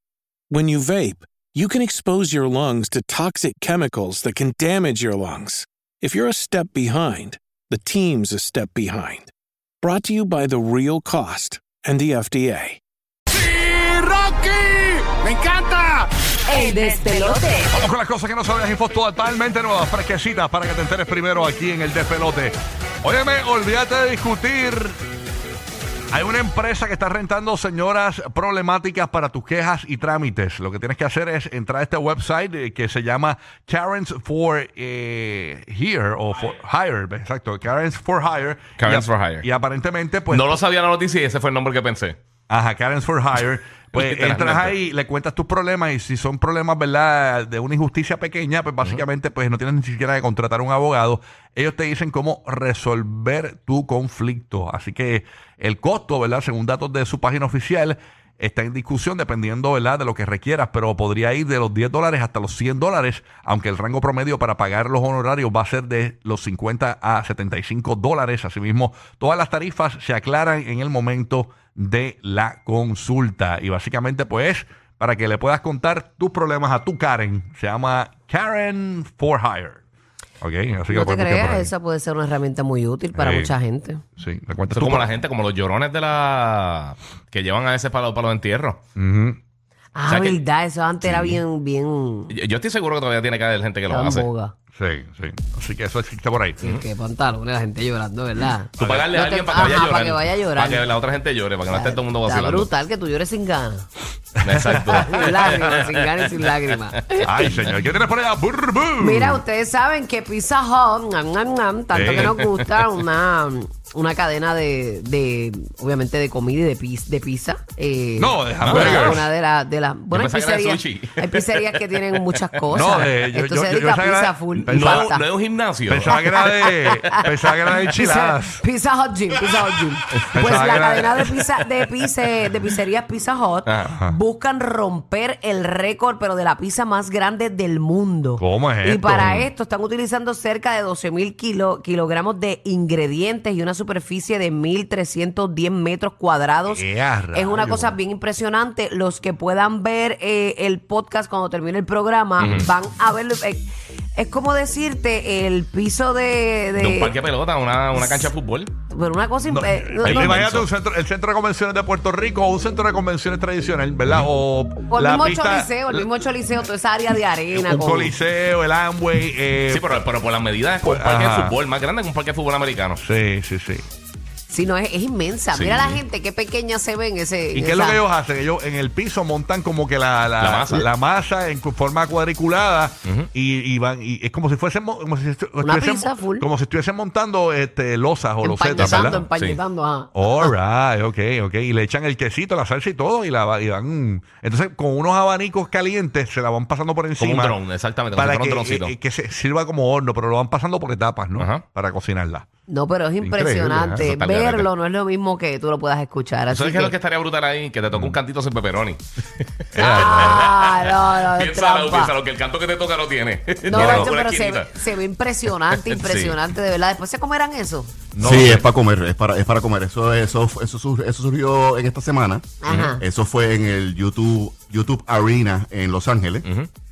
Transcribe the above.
When you vape, you can expose your lungs to toxic chemicals that can damage your lungs. If you're a step behind, the team's a step behind. Brought to you by The Real Cost and the FDA. ¡Sí, Rocky! ¡Me encanta! El despelote. Vamos con las cosas que no sabías, info totalmente nuevas, fresquecitas, para que te enteres primero aquí en el despelote. Óyeme, olvídate de discutir. Hay una empresa que está rentando señoras problemáticas para tus quejas y trámites. Lo que tienes que hacer es entrar a este website eh, que se llama Karens for eh, Here o for Hire, exacto, Karens for Hire. Karens Y for Hire. Y aparentemente pues no lo sabía la noticia y ese fue el nombre que pensé. Ajá, Karens for Hire. Pues Literalmente. entras ahí, le cuentas tus problemas y si son problemas, ¿verdad? De una injusticia pequeña, pues básicamente pues no tienes ni siquiera que contratar un abogado. Ellos te dicen cómo resolver tu conflicto. Así que el costo, ¿verdad? Según datos de su página oficial, está en discusión dependiendo, ¿verdad? De lo que requieras, pero podría ir de los 10 dólares hasta los 100 dólares, aunque el rango promedio para pagar los honorarios va a ser de los 50 a 75 dólares. Asimismo, todas las tarifas se aclaran en el momento de la consulta. Y básicamente, pues, para que le puedas contar tus problemas a tu Karen, se llama Karen for Hire. Ok, así que No lo te puedes buscar por creas, ahí. esa puede ser una herramienta muy útil para Sí. mucha gente. Sí, le cuentas tus Eso es como la pro- gente, como los llorones de la. que llevan a veces para, los- para los entierros. Ujú. Ah, O sea que- verdad, eso antes era bien, bien Yo, yo estoy seguro que todavía tiene que haber gente que lo tan hace. ¿Mm? boga. Sí, sí. Así que eso existe por ahí. Qué pantalones, la gente llorando, ¿verdad? Tú pagarle No a te- alguien para que vaya ajá, a llorar. para que vaya a llorar. Para que la otra gente llore, para que no esté todo el mundo Está vacilando. brutal que tú llores sin ganas. Exacto. Sin lágrimas, sin ganas y sin lágrimas. Ay, señor, ¿qué tienes por allá? Burr, burr. Mm. Mira, ustedes saben que Pizza Hut, nam, nam, nam, tanto Sí. que nos gusta, una, una cadena de, de, obviamente, de comida y de, pis- de pizza. eh, No, de una- hamburgers. Una, de las... De las bueno, hay pensaba que era de pizzerías, sushi. eh, hay pizzerías que tienen muchas cosas. No, de- yo- Esto yo- se yo- yo dedica a pensaba que pizza era- full. y No, pasta. no es un gimnasio. Pensaba que era de. Pensaba que era de Pizza, enchiladas. Pizza Hot Gym, Pizza Hot Gym. Pues Pensaba la que era- cadena de pizza, de pizze- de pizzerías Pizza Hot Ajá. buscan romper el récord, pero de la pizza más grande del mundo. ¿Cómo es Y esto? para esto están utilizando cerca de 12 mil kilogramos de ingredientes y una superficie de 1.310 metros cuadrados. ¡Eh, a rayos! Es una cosa bien impresionante. Los que puedan ver eh, el podcast cuando termine el programa van a verlo. Eh, es como decirte el piso de... De un parque de pelota, una, una cancha de fútbol. Pero una cosa imp- eh, no, Ahí no, Imagínate no. un centro, el centro de convenciones de Puerto Rico o un centro de convenciones tradicional, ¿verdad? O o el la mismo pista- choliseo, el mismo choliseo, toda esa área de arena. un con- coliseo, el Amway. eh, Sí, pero, pero por las medidas es como un parque Ajá. de fútbol más grande que un parque de fútbol americano. sí, sí, sí. Sí, no, es, es inmensa. Sí. Mira la gente, qué pequeña se ve en ese. ¿Y en qué es lo esa- que ellos hacen? Ellos en el piso montan como que la, la, La masa. masa en cu- forma cuadriculada y, y van y es como si fuesen mo- como si estu- estuviesen- pizza full. como si estuviesen montando este losas o losetas, Empañetando, ¿verdad? empañetando, ajá. Oh. All right, ok, ok. Y le echan el quesito, la salsa y todo, y la va- y van. Entonces, con unos abanicos calientes se la van pasando por Como encima. un dron, exactamente. Como Para si fuera que, un droncito. eh, que se sirva como horno, pero lo van pasando por etapas, ¿no? Ajá. Para cocinarla. No, pero es Increíble, impresionante. ajá, eso está Verlo garete. no es lo mismo que tú lo puedas escuchar. Así ¿Sabes qué que... es lo que estaría brutal ahí? Que te toque un cantito sin pepperoni. Ah, no, no, es Piénsalo, trampa. piénsalo, que el canto que te toca no tiene. No, Una Nacho, pero se esquinita. ve, se ve impresionante, Sí. impresionante, de verdad. Después se comerán eso. sí, es para comer, es para, es para comer. Eso, eso, eso, sur- eso surgió en esta semana. Ajá. Eso fue en el YouTube, YouTube Arena en Los Ángeles.